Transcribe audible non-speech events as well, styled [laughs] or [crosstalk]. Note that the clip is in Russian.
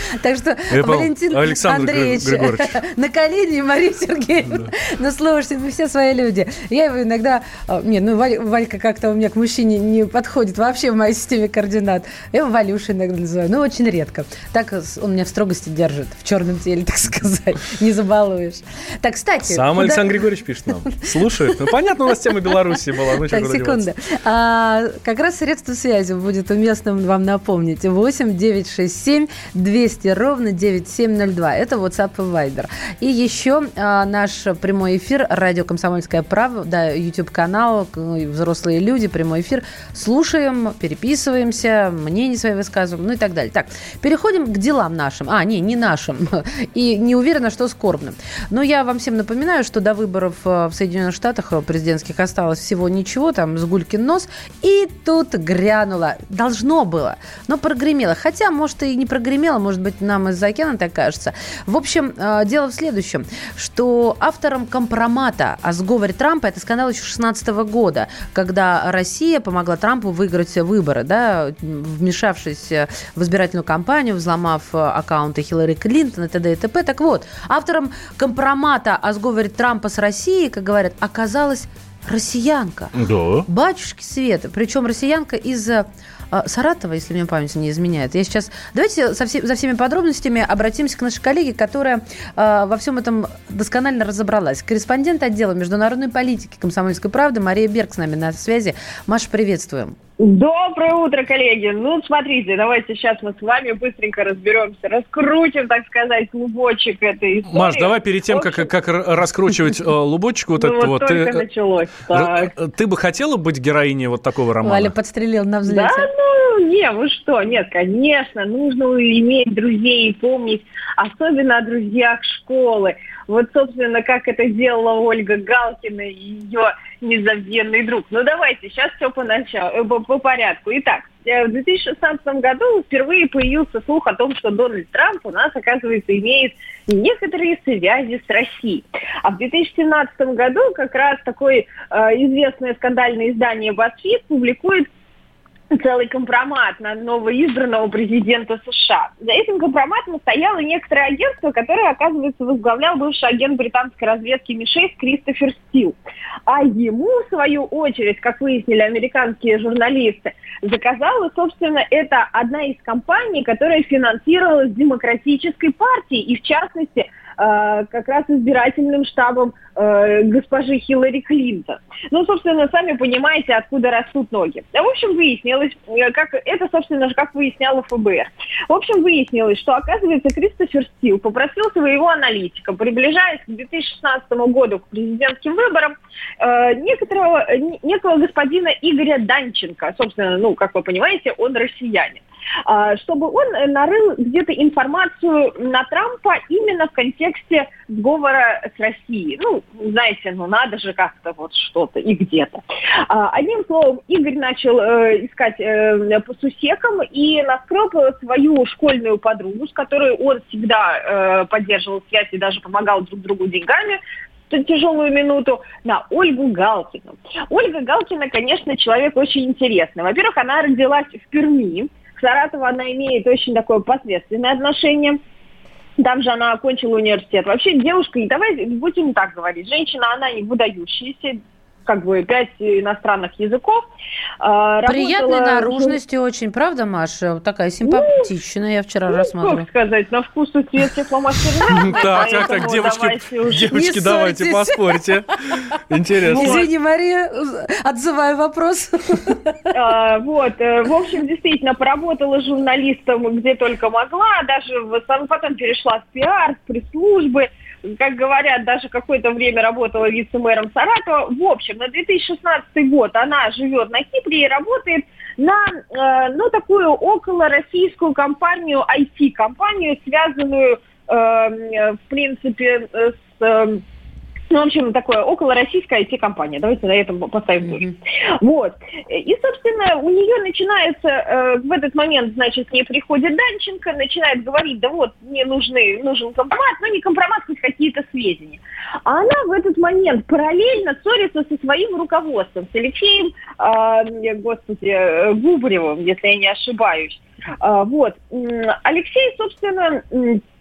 Так что Валентин Андреевич [laughs] на колени Мария Сергеевна. Ну, слушайте, мы все свои люди. Я его иногда... А, нет, ну, Валька как-то у меня к мужчине не подходит вообще в моей системе координат. Я его Валюша иногда называю. Ну, очень редко. Так он меня в строгости держит. В черном теле, [laughs] так сказать. Не забалуешь. Так, кстати... Сам Александр Григорьевич пишет нам. Слушает. Ну, понятно, у нас тема Беларуси была. Ну, [laughs] так, секунду. А, как раз средства связи будет уместным вам напомнить. 8 967 200 200 ровно 9702. Это WhatsApp и Viber. И еще а, наш прямой эфир радио «Комсомольская правда», да, YouTube-канал «Взрослые люди», прямой эфир. Слушаем, переписываемся, мнения свои высказываем, ну и так далее. Так, переходим к делам нашим. А, не, не нашим. [laughs] И не уверена, что скорбным. Но я вам всем напоминаю, что до выборов а, в Соединенных Штатах президентских осталось всего ничего, там с гулькин нос. И тут грянуло. Должно было, но прогремело. Хотя, может, и не прогремело, может быть, нам из-за океана так кажется. В общем, э, дело в следующем, что автором компромата о сговоре Трампа, это скандал еще 2016 года, когда Россия помогла Трампу выиграть выборы, да, вмешавшись в избирательную кампанию, взломав э, аккаунты Хиллари Клинтон и т.д. и т.п. Так вот, автором компромата о сговоре Трампа с Россией, как говорят, оказалась россиянка. Да. Батюшки Света. Причем россиянка из Саратова, если мне память не изменяет. Я сейчас... Давайте со все... за всеми подробностями обратимся к нашей коллеге, которая э, во всем этом досконально разобралась. Корреспондент отдела международной политики комсомольской правды Мария Берг с нами на связи. Маша, приветствуем. Доброе утро, коллеги. Ну, смотрите, давайте сейчас мы с вами быстренько разберемся, раскрутим, так сказать, клубочек этой истории. Маш, давай перед тем, как, как раскручивать э, лубочек вот [laughs] ну, этот вот, ты, э, началось, так. ты бы хотела быть героиней вот такого романа? Валя подстрелил на взлете. Да, ну, не, вы что, нет, конечно, нужно иметь друзей и помнить, особенно о друзьях школы. Вот, собственно, как это делала Ольга Галкина и ее незабвенный друг. Ну, давайте, сейчас все по, началу, э, по, по порядку. Итак, э, в 2016 году впервые появился слух о том, что Дональд Трамп у нас, оказывается, имеет некоторые связи с Россией. А в 2017 году как раз такое э, известное скандальное издание BuzzFeed публикует целый компромат на новоизбранного президента США. За этим компроматом стояло некоторое агентство, которое, оказывается, возглавлял бывший агент британской разведки МИ-6 Кристофер Стил. А ему, в свою очередь, как выяснили американские журналисты, заказала, собственно, это одна из компаний, которая финансировалась демократической партией и, в частности, как раз избирательным штабом э, госпожи Хиллари Клинтон. Ну, собственно, сами понимаете, откуда растут ноги. В общем, выяснилось, э, как, это, собственно же, как выясняло ФБР. В общем, выяснилось, что, оказывается, Кристофер Стил попросил своего аналитика, приближаясь к 2016 году к президентским выборам, некоторого, некого господина Игоря Данченко. Собственно, ну, как вы понимаете, он россиянин чтобы он нарыл где-то информацию на Трампа именно в контексте контексте сговора с Россией. Ну, знаете, ну надо же как-то вот что-то и где-то. А, одним словом, Игорь начал э, искать э, по сусекам и наскреб свою школьную подругу, с которой он всегда э, поддерживал связь и даже помогал друг другу деньгами, тяжелую минуту на Ольгу Галкину. Ольга Галкина, конечно, человек очень интересный. Во-первых, она родилась в Перми. К Саратову она имеет очень такое посредственное отношение. Там же она окончила университет. Вообще девушка, и давай будем так говорить, женщина, она не выдающаяся, как бы пять иностранных языков. А, Приятной работала... наружности очень, правда, Маша? Такая симпатичная, ну, я вчера ну, рассматривала. как сказать, на вкус и цвет фломастера. [laughs] Так, так, так, девочки, девочки, давайте поспорьте. [laughs] Интересно. Извини, Мария, отзываю вопрос. [laughs] А, вот, э, в общем, действительно, поработала журналистом где только могла, даже потом перешла в пиар, в пресс-службы как говорят, даже какое-то время работала вице-мэром Саратова. В общем, на 2016 год она живет на Кипре и работает на, э, ну, такую около российскую компанию, IT-компанию, связанную, э, в принципе, с э, ну, в общем, такое около российская IT-компания. Давайте на этом поставим точку. Mm-hmm. Вот. И, собственно, у нее начинается, э, в этот момент, значит, к ней приходит Данченко, начинает говорить, да вот, мне нужны, нужен компромат, но не компромат, хоть какие-то сведения. А она в этот момент параллельно ссорится со своим руководством, с Алексеем, э, господи, Губаревым, если я не ошибаюсь. Э, вот. Алексей, собственно, Э,